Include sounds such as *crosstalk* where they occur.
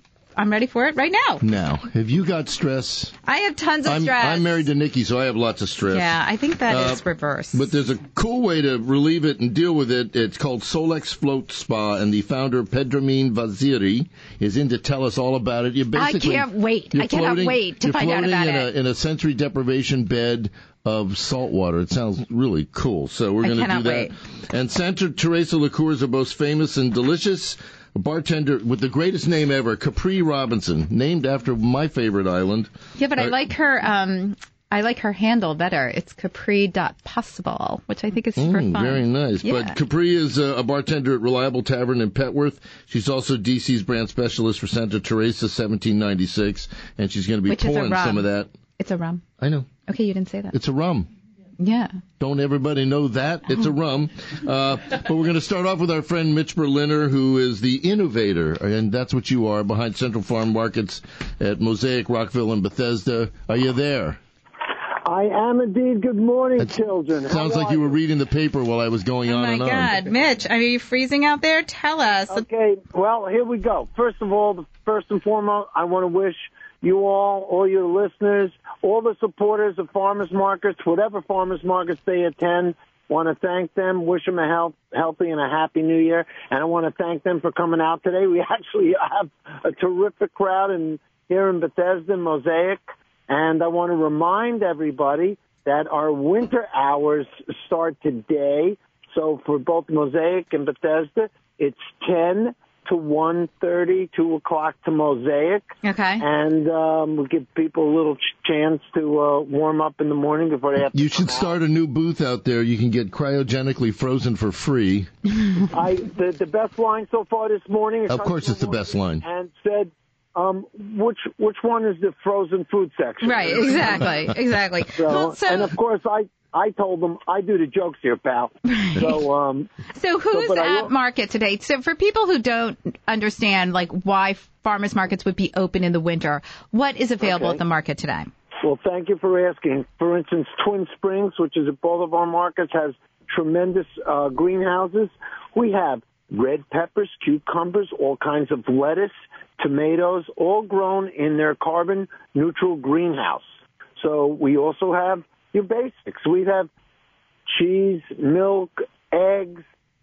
I'm ready for it right now. Now, have you got stress? I have tons of I'm, stress. I'm married to Nikki, so I have lots of stress. Yeah, I think that is Uh, reverse. But there's a cool way to relieve it and deal with it. It's called Solex Float Spa, and the founder Pedramine Vaziri is in to tell us all about it. You basically, can't wait. you're I cannot floating- wait to you're find out floating about in it. A, in a sensory deprivation bed of salt water. It sounds really cool. So we're going to do cannot that. wait. And Santa Teresa liqueurs are both famous and delicious. A bartender with the greatest name ever, Capri Robinson, named after my favorite island. Yeah, but I Uh, like her. Um, I like her handle better. It's capri.possible, which I think is super Mm, fun. Very nice. Yeah. But Capri is a, a bartender at Reliable Tavern in Petworth. She's also DC's brand specialist for Santa Teresa 1796, and she's going to be Which is a pouring some rum. of that. It's a rum. I know. Okay, you didn't say that. It's a rum. yeah. Don't everybody know that? It's a *laughs* rum. Uh, but we're going to start off with our friend Mitch Berliner, who is the innovator, and that's what you are behind Central Farm Markets at Mosaic, Rockville, and Bethesda. Are you there? I am indeed. Good morning, children. How Sounds like are you were reading the paper while I was going Oh on my and on. God, Mitch, are you freezing out there? Tell us. Okay, well, here we go. First of all, the- first and foremost, I want to wish you all, all your listeners, all the supporters of farmers markets, whatever farmers markets they attend, want to thank them, wish them a health, healthy and a happy new year. And I want to thank them for coming out today. We *laughs* actually have a terrific crowd in, here in Bethesda, Mosaic. And I want to remind everybody that our winter hours start today. So for both Mosaic and Bethesda, it's 10 to 1.30, 2 o'clock to Mosaic. Okay. And um, we give people a little ch- chance to uh, warm up in the morning before they *laughs* have to You should start a new booth out there. You can get cryogenically frozen for *laughs* free. I the, the best line so far this morning. Of course, it's the best line. And said, um, which which one is the frozen food section? *laughs* Right, exactly, exactly. So, Well, and of course, I I told them I do the jokes here, pal. So um, So who's but I at will- market today? So for people who don't understand, like why farmers markets would be open in the winter, what is available Okay. at the market today? Well, thank you for asking. For instance, Twin Springs, which is at both of our markets, has tremendous uh, greenhouses. We have red peppers, cucumbers, all kinds of lettuce, tomatoes, all grown in their carbon neutral greenhouse. So we also have your basics. We have cheese, milk, eggs.